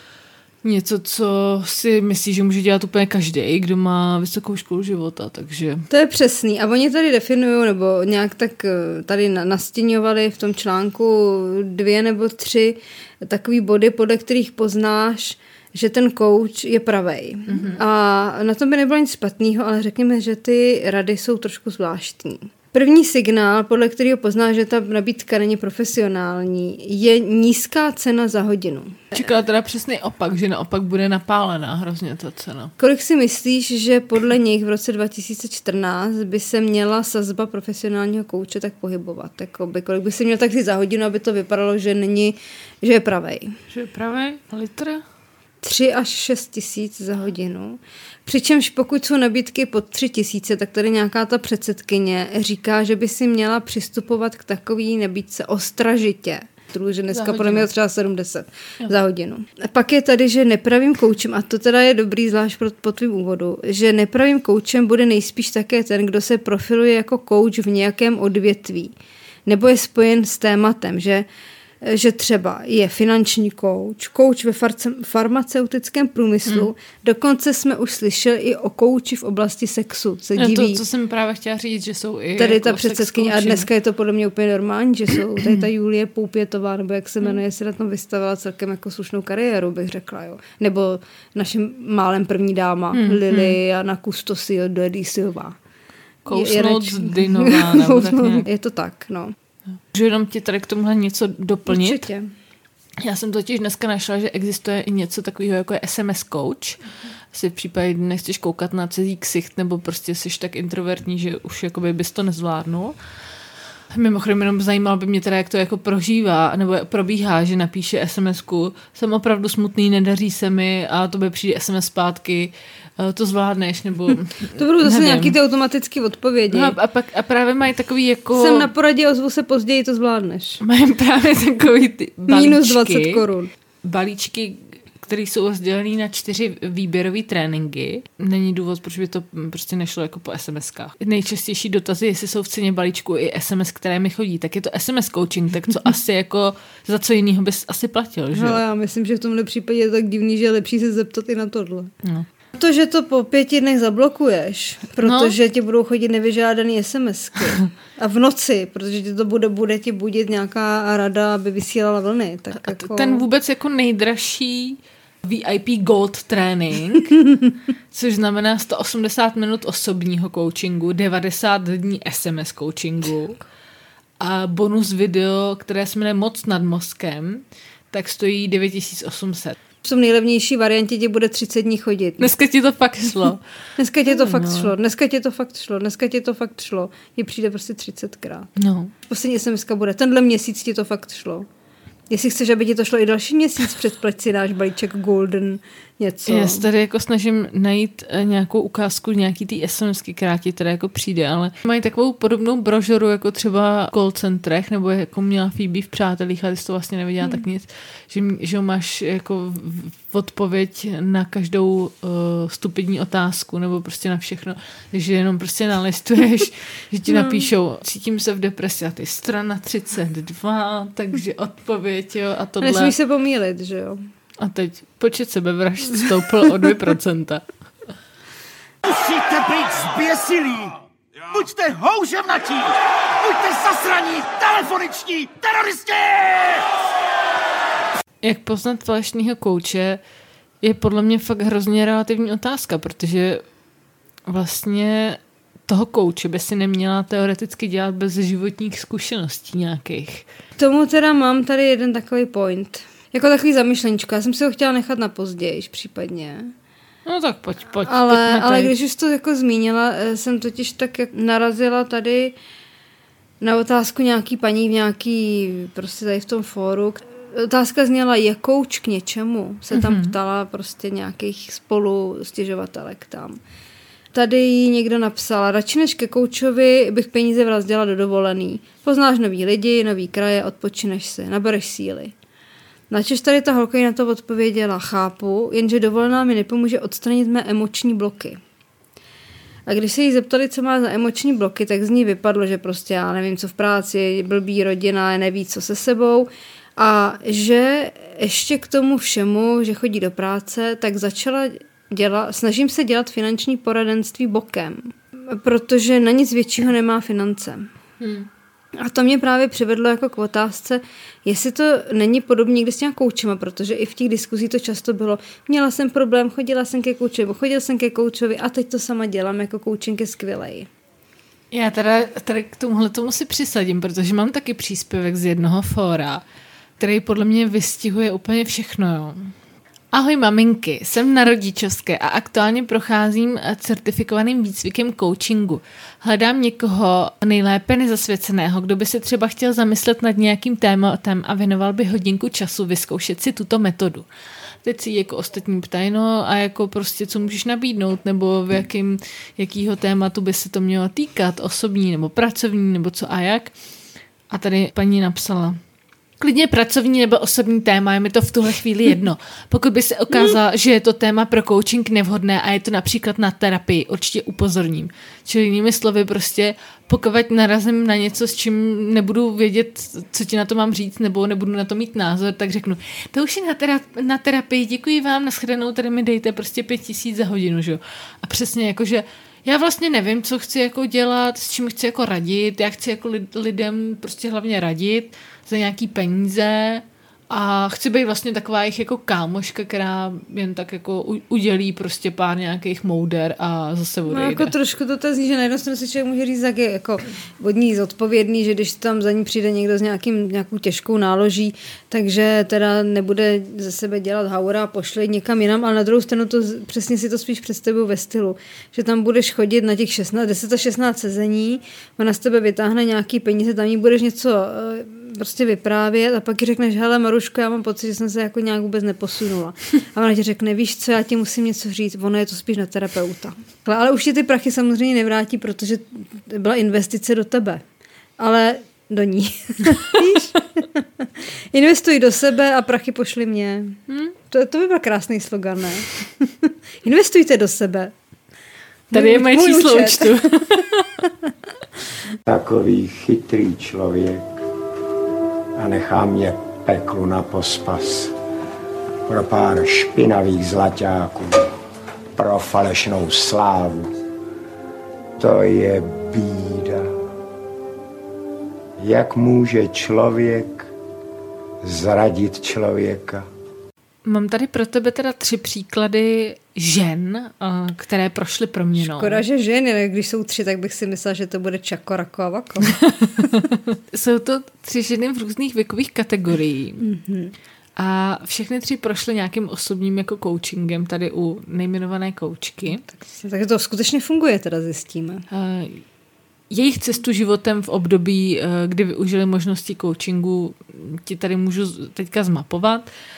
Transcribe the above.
něco, co si myslí, že může dělat úplně každý, kdo má vysokou školu života, takže To je přesný. A oni tady definují, nebo nějak tak eh, tady na- nastěňovali v tom článku dvě nebo tři takový body, podle kterých poznáš, že ten coach je pravej. Mm-hmm. A na tom by nebylo nic špatného, ale řekněme, že ty rady jsou trošku zvláštní. První signál, podle kterého poznáš, že ta nabídka není profesionální, je nízká cena za hodinu. čekala teda přesný opak, že naopak bude napálená hrozně ta cena. Kolik si myslíš, že podle nich v roce 2014 by se měla sazba profesionálního kouče tak pohybovat? Jakoby, kolik by si měl tak si za hodinu, aby to vypadalo, že není, že je pravej? Že je pravý litr? 3 až 6 tisíc za hodinu. Přičemž pokud jsou nabídky pod 3 tisíce, tak tady nějaká ta předsedkyně říká, že by si měla přistupovat k takový nabídce ostražitě. Že dneska podle mě třeba 70 jo. za hodinu. A pak je tady, že nepravým koučem, a to teda je dobrý zvlášť po, po tvým úvodu, že nepravým koučem bude nejspíš také ten, kdo se profiluje jako kouč v nějakém odvětví nebo je spojen s tématem, že že třeba je finanční kouč, kouč ve farmaceutickém průmyslu. Hmm. Dokonce jsme už slyšeli i o kouči v oblasti sexu. Se no diví. To, co jsem právě chtěla říct, že jsou i Tady jako ta předsedkyně a dneska je to podle mě úplně normální, že jsou tady ta Julie Poupětová, nebo jak se jmenuje, si na tom vystavila celkem jako slušnou kariéru, bych řekla. Jo. Nebo naším málem první dáma hmm. Liliana hmm. Kustosio Dedisiová. Kousnout Dinová, nebo tak nějak. Je to tak, no. Můžu jenom ti tady k tomuhle něco doplnit? Určitě. Já jsem totiž dneska našla, že existuje i něco takového jako je SMS coach. Si v případě, kdy nechceš koukat na cizí ksicht nebo prostě jsi tak introvertní, že už jakoby bys to nezvládnul. Mimochodem jenom zajímalo by mě teda, jak to jako prožívá, nebo probíhá, že napíše sms jsem opravdu smutný, nedaří se mi a to by přijde SMS zpátky, Eh, to zvládneš, nebo... to budou zase nevím. nějaký ty automatické odpovědi. No a, a, pak, a právě mají takový jako... Jsem na poradě, ozvu se později, to zvládneš. Mají právě takový ty balíčky. Minus 20 korun. Balíčky, které jsou rozdělené na čtyři výběrové tréninky. Není důvod, proč by to prostě nešlo jako po SMS-kách. Nejčastější dotazy, jestli jsou v ceně balíčku i SMS, které mi chodí, tak je to SMS coaching, tak co asi jako, za co jiného bys asi platil, že? Ale já myslím, že v tomhle případě je tak divný, že je lepší se zeptat i na tohle. No. To, že to po pěti dnech zablokuješ, protože no. ti budou chodit nevyžádaný SMSky. A v noci, protože ti to bude, bude ti budit nějaká rada, aby vysílala vlny. Tak a jako... Ten vůbec jako nejdražší VIP Gold trénink, což znamená 180 minut osobního coachingu, 90 dní SMS coachingu a bonus video, které se jmenuje Moc nad mozkem, tak stojí 9800 v tom nejlevnější variantě ti bude 30 dní chodit. Dneska ti to fakt šlo. Dneska ti to no. fakt šlo, dneska ti to fakt šlo, dneska ti to fakt šlo. Mně přijde prostě 30krát. No. Poslední SMS bude, tenhle měsíc ti to fakt šlo. Jestli chceš, aby ti to šlo i další měsíc, předplať si náš balíček Golden něco. Já se tady jako snažím najít eh, nějakou ukázku nějaký té SMSky, která ti tady jako přijde, ale mají takovou podobnou brožuru jako třeba call centrech, nebo jako měla Phoebe v Přátelích, ale ty to vlastně neviděla hmm. tak nic, že, že máš jako odpověď na každou uh, stupidní otázku, nebo prostě na všechno, takže jenom prostě nalistuješ, že ti hmm. napíšou, cítím se v depresi a ty strana 32, takže odpověď, jo, a tohle. Nesmíš se pomílit, že jo? A teď počet sebevražd stoupl o 2%. Musíte být zběsilí! Buďte houževnatí! Buďte zasraní, telefoniční teroristi! Jak poznat falešnýho kouče je podle mě fakt hrozně relativní otázka, protože vlastně toho kouče by si neměla teoreticky dělat bez životních zkušeností nějakých. Tomu teda mám tady jeden takový point. Jako takový zamyšlenička. Já jsem si ho chtěla nechat na později, případně. No tak pojď, pojď. Ale, ale když už to jako zmínila, eh, jsem totiž tak jak narazila tady na otázku nějaký paní v nějaký, prostě tady v tom fóru. Otázka zněla, je kouč k něčemu? Se tam mm-hmm. ptala prostě nějakých spolu stěžovatelek tam. Tady jí někdo napsal, radši než ke koučovi bych peníze vrazděla do dovolený. Poznáš nový lidi, nový kraje, odpočineš se, nabereš síly. Načež tady ta holka na to odpověděla, chápu, jenže dovolená mi nepomůže odstranit mé emoční bloky. A když se jí zeptali, co má za emoční bloky, tak z ní vypadlo, že prostě já nevím, co v práci, blbý rodina, neví, co se sebou. A že ještě k tomu všemu, že chodí do práce, tak začala dělat, snažím se dělat finanční poradenství bokem, protože na nic většího nemá finance. Hmm. A to mě právě přivedlo jako k otázce, jestli to není podobně někdy s těma koučema, protože i v těch diskuzích to často bylo, měla jsem problém, chodila jsem ke koučovi, chodil jsem ke koučovi a teď to sama dělám jako koučenky skvělej. Já teda, teda k tomuhle tomu si přisadím, protože mám taky příspěvek z jednoho fóra, který podle mě vystihuje úplně všechno. Jo. Ahoj maminky, jsem na rodičovské a aktuálně procházím eh, certifikovaným výcvikem coachingu. Hledám někoho nejlépe nezasvěceného, kdo by se třeba chtěl zamyslet nad nějakým tématem a věnoval by hodinku času vyzkoušet si tuto metodu. Teď si jako ostatní ptají, no a jako prostě co můžeš nabídnout, nebo v jakým, jakýho tématu by se to mělo týkat, osobní nebo pracovní, nebo co a jak. A tady paní napsala, Klidně pracovní nebo osobní téma, je mi to v tuhle chvíli jedno. Pokud by se ukázalo, že je to téma pro coaching nevhodné a je to například na terapii, určitě upozorním. Čili jinými slovy prostě, pokud narazím na něco, s čím nebudu vědět, co ti na to mám říct, nebo nebudu na to mít názor, tak řeknu, to už je na, tera- na terapii, děkuji vám, nashledanou, tady mi dejte prostě pět tisíc za hodinu, že jo. A přesně jako, že já vlastně nevím, co chci jako dělat, s čím chci jako radit, já chci jako lidem prostě hlavně radit za nějaký peníze a chci být vlastně taková jich jako kámoška, která jen tak jako udělí prostě pár nějakých mouder a zase odejde. No jako trošku to tak zní, že na jednu stranu si člověk může říct, jak je jako od ní zodpovědný, že když tam za ní přijde někdo s nějakým, nějakou těžkou náloží, takže teda nebude ze sebe dělat haura a pošle někam jinam, ale na druhou stranu to přesně si to spíš představuju ve stylu, že tam budeš chodit na těch 16, 10 a 16 sezení, ona z tebe vytáhne nějaký peníze, tam jí budeš něco eh, prostě vyprávět a pak ti řekneš, hele Maruško, já mám pocit, že jsem se jako nějak vůbec neposunula. A ona ti řekne, víš co, já ti musím něco říct, ono je to spíš na terapeuta. Ale už ti ty prachy samozřejmě nevrátí, protože byla investice do tebe. Ale do ní. Víš? Investuj do sebe a prachy pošli mě. Hmm? To, to by byl krásný slogan, ne? Investujte do sebe. Tady je moje číslo účtu. Takový chytrý člověk a nechá mě peklu na pospas pro pár špinavých zlaťáků, pro falešnou slávu. To je bída. Jak může člověk zradit člověka? Mám tady pro tebe teda tři příklady žen, eh, které prošly proměnou. Škoda, že ženy, když jsou tři, tak bych si myslela, že to bude Čako, Rako a Vako. jsou to tři ženy v různých věkových kategorií. Mm-hmm. A všechny tři prošly nějakým osobním jako coachingem tady u nejmenované koučky. Tak, tak to skutečně funguje, teda zjistíme. Uh, jejich cestu životem v období, uh, kdy využili možnosti coachingu, ti tady můžu teďka zmapovat.